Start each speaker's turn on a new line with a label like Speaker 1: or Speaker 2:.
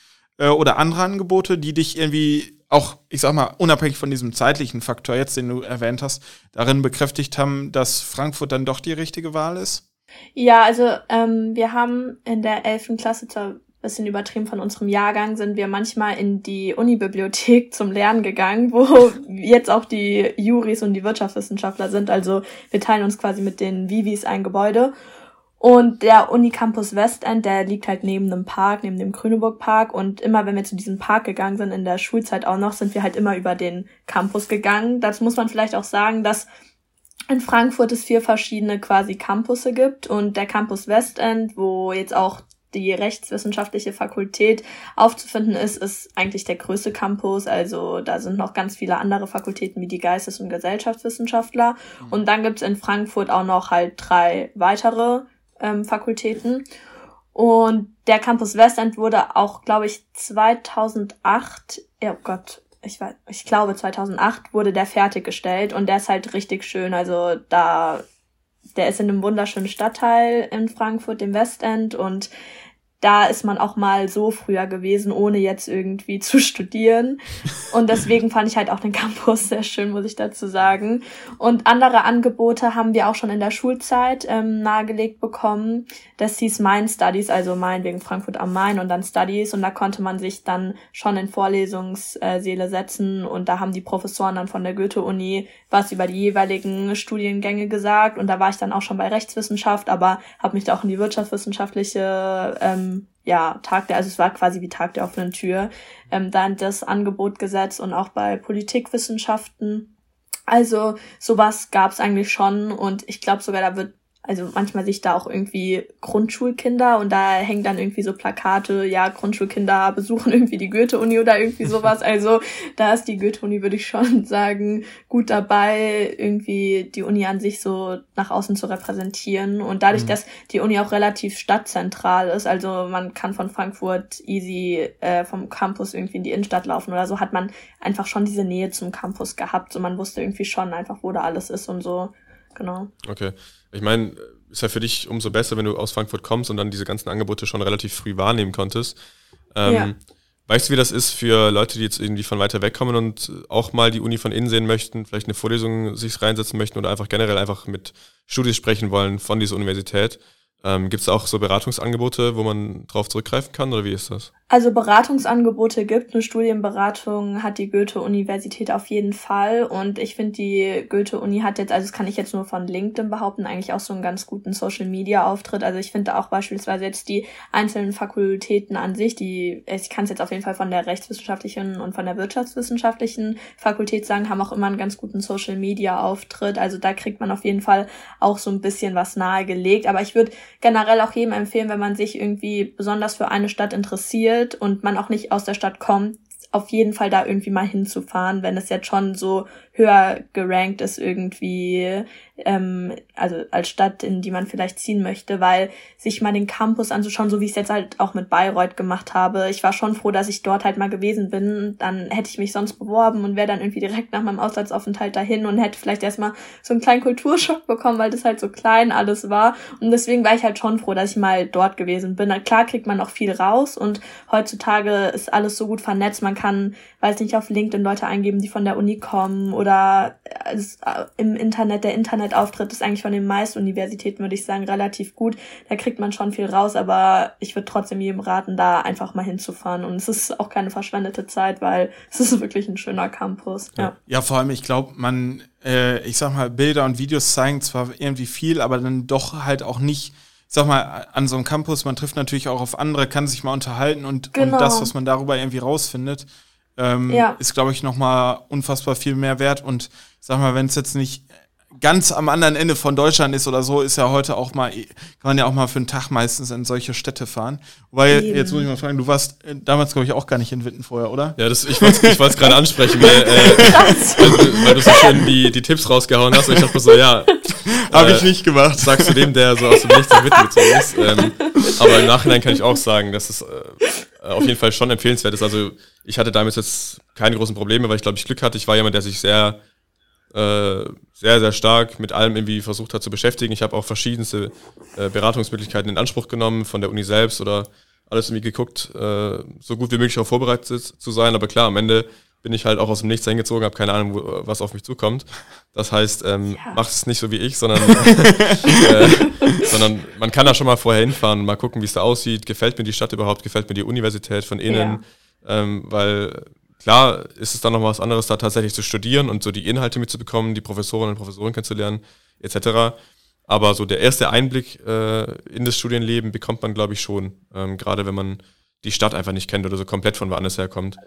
Speaker 1: Äh, oder andere Angebote, die dich irgendwie auch, ich sag mal, unabhängig von diesem zeitlichen Faktor jetzt, den du erwähnt hast, darin bekräftigt haben, dass Frankfurt dann doch die richtige Wahl ist?
Speaker 2: Ja, also ähm, wir haben in der 11. Klasse zwar bisschen übertrieben von unserem Jahrgang, sind wir manchmal in die Unibibliothek zum Lernen gegangen, wo jetzt auch die Juris und die Wirtschaftswissenschaftler sind. Also wir teilen uns quasi mit den Vivis ein Gebäude. Und der Unicampus Westend, der liegt halt neben dem Park, neben dem Grüneburg Park. Und immer wenn wir zu diesem Park gegangen sind, in der Schulzeit auch noch, sind wir halt immer über den Campus gegangen. Dazu muss man vielleicht auch sagen, dass in Frankfurt es vier verschiedene quasi Campusse gibt und der Campus Westend, wo jetzt auch die rechtswissenschaftliche Fakultät aufzufinden ist, ist eigentlich der größte Campus. Also da sind noch ganz viele andere Fakultäten wie die Geistes- und Gesellschaftswissenschaftler. Mhm. Und dann gibt's in Frankfurt auch noch halt drei weitere ähm, Fakultäten. Und der Campus Westend wurde auch, glaube ich, 2008, oh Gott, ich, weiß, ich glaube 2008 wurde der fertiggestellt und der ist halt richtig schön. Also da, der ist in einem wunderschönen Stadtteil in Frankfurt, dem Westend und da ist man auch mal so früher gewesen, ohne jetzt irgendwie zu studieren. Und deswegen fand ich halt auch den Campus sehr schön, muss ich dazu sagen. Und andere Angebote haben wir auch schon in der Schulzeit ähm, nahegelegt bekommen. Das hieß Main Studies, also Main wegen Frankfurt am Main und dann Studies. Und da konnte man sich dann schon in Vorlesungssäle setzen. Und da haben die Professoren dann von der Goethe-Uni was über die jeweiligen Studiengänge gesagt. Und da war ich dann auch schon bei Rechtswissenschaft, aber habe mich da auch in die wirtschaftswissenschaftliche ähm, ja, Tag der, also es war quasi wie Tag der offenen Tür, ähm, dann das Angebot gesetzt und auch bei Politikwissenschaften. Also sowas gab es eigentlich schon und ich glaube sogar, da wird also manchmal sich da auch irgendwie Grundschulkinder und da hängen dann irgendwie so Plakate, ja, Grundschulkinder besuchen irgendwie die Goethe-Uni oder irgendwie sowas. Also da ist die Goethe-Uni, würde ich schon sagen, gut dabei, irgendwie die Uni an sich so nach außen zu repräsentieren. Und dadurch, mhm. dass die Uni auch relativ stadtzentral ist, also man kann von Frankfurt easy äh, vom Campus irgendwie in die Innenstadt laufen oder so, hat man einfach schon diese Nähe zum Campus gehabt. So man wusste irgendwie schon einfach, wo da alles ist und so. Genau.
Speaker 3: Okay. Ich meine, ist ja für dich umso besser, wenn du aus Frankfurt kommst und dann diese ganzen Angebote schon relativ früh wahrnehmen konntest. Ähm, ja. Weißt du, wie das ist für Leute, die jetzt irgendwie von weiter weg kommen und auch mal die Uni von innen sehen möchten, vielleicht eine Vorlesung sich reinsetzen möchten oder einfach generell einfach mit Studis sprechen wollen von dieser Universität? Ähm, Gibt es auch so Beratungsangebote, wo man drauf zurückgreifen kann oder wie ist das?
Speaker 2: Also Beratungsangebote gibt, eine Studienberatung hat die Goethe-Universität auf jeden Fall und ich finde, die Goethe-Uni hat jetzt, also das kann ich jetzt nur von LinkedIn behaupten, eigentlich auch so einen ganz guten Social-Media-Auftritt. Also ich finde auch beispielsweise jetzt die einzelnen Fakultäten an sich, die, ich kann es jetzt auf jeden Fall von der rechtswissenschaftlichen und von der wirtschaftswissenschaftlichen Fakultät sagen, haben auch immer einen ganz guten Social-Media-Auftritt. Also da kriegt man auf jeden Fall auch so ein bisschen was nahegelegt. Aber ich würde generell auch jedem empfehlen, wenn man sich irgendwie besonders für eine Stadt interessiert und man auch nicht aus der Stadt kommt, auf jeden Fall da irgendwie mal hinzufahren, wenn es jetzt schon so höher gerankt ist irgendwie, ähm, also als Stadt, in die man vielleicht ziehen möchte, weil sich mal den Campus anzuschauen, so wie ich es jetzt halt auch mit Bayreuth gemacht habe. Ich war schon froh, dass ich dort halt mal gewesen bin. Dann hätte ich mich sonst beworben und wäre dann irgendwie direkt nach meinem Auslandsaufenthalt dahin und hätte vielleicht erstmal so einen kleinen Kulturschock bekommen, weil das halt so klein alles war. Und deswegen war ich halt schon froh, dass ich mal dort gewesen bin. klar kriegt man auch viel raus und heutzutage ist alles so gut vernetzt. Man kann, weiß nicht, auf LinkedIn Leute eingeben, die von der Uni kommen oder oder also im Internet, der Internetauftritt ist eigentlich von den meisten Universitäten, würde ich sagen, relativ gut. Da kriegt man schon viel raus, aber ich würde trotzdem jedem raten, da einfach mal hinzufahren. Und es ist auch keine verschwendete Zeit, weil es ist wirklich ein schöner Campus. Ja,
Speaker 1: ja vor allem, ich glaube, man, äh, ich sag mal, Bilder und Videos zeigen zwar irgendwie viel, aber dann doch halt auch nicht sag mal, an so einem Campus, man trifft natürlich auch auf andere, kann sich mal unterhalten und, genau. und das, was man darüber irgendwie rausfindet, ähm, ja. ist, glaube ich, nochmal unfassbar viel mehr wert. Und sag mal, wenn es jetzt nicht ganz am anderen Ende von Deutschland ist oder so, ist ja heute auch mal, kann man ja auch mal für einen Tag meistens in solche Städte fahren. Weil, Eben. jetzt muss ich mal fragen, du warst äh, damals, glaube ich, auch gar nicht in Witten vorher, oder?
Speaker 3: Ja, das, ich wollte es gerade ansprechen, weil, äh, weil, weil, du so schön die, die Tipps rausgehauen hast. Und ich dachte so, ja.
Speaker 1: Habe äh, ich nicht gemacht.
Speaker 3: Sagst du dem, der so aus dem Nichts in Witten gezogen ist. Ähm, aber im Nachhinein kann ich auch sagen, dass es äh, auf jeden Fall schon empfehlenswert ist. Also ich hatte damals jetzt keine großen Probleme, weil ich glaube, ich Glück hatte. Ich war jemand, der sich sehr äh, sehr, sehr stark mit allem irgendwie versucht hat zu beschäftigen. Ich habe auch verschiedenste äh, Beratungsmöglichkeiten in Anspruch genommen, von der Uni selbst oder alles irgendwie geguckt, äh, so gut wie möglich auch vorbereitet zu sein. Aber klar, am Ende bin ich halt auch aus dem Nichts hingezogen, habe keine Ahnung, wo, was auf mich zukommt. Das heißt, ähm, ja. macht es nicht so wie ich, sondern, äh, sondern man kann da schon mal vorher hinfahren mal gucken, wie es da aussieht. Gefällt mir die Stadt überhaupt? Gefällt mir die Universität von innen? Ja. Ähm, weil Klar ist es dann noch was anderes, da tatsächlich zu studieren und so die Inhalte mitzubekommen, die Professorinnen und Professoren kennenzulernen, etc. Aber so der erste Einblick äh, in das Studienleben bekommt man, glaube ich, schon. Ähm, gerade wenn man die Stadt einfach nicht kennt oder so komplett von woanders herkommt.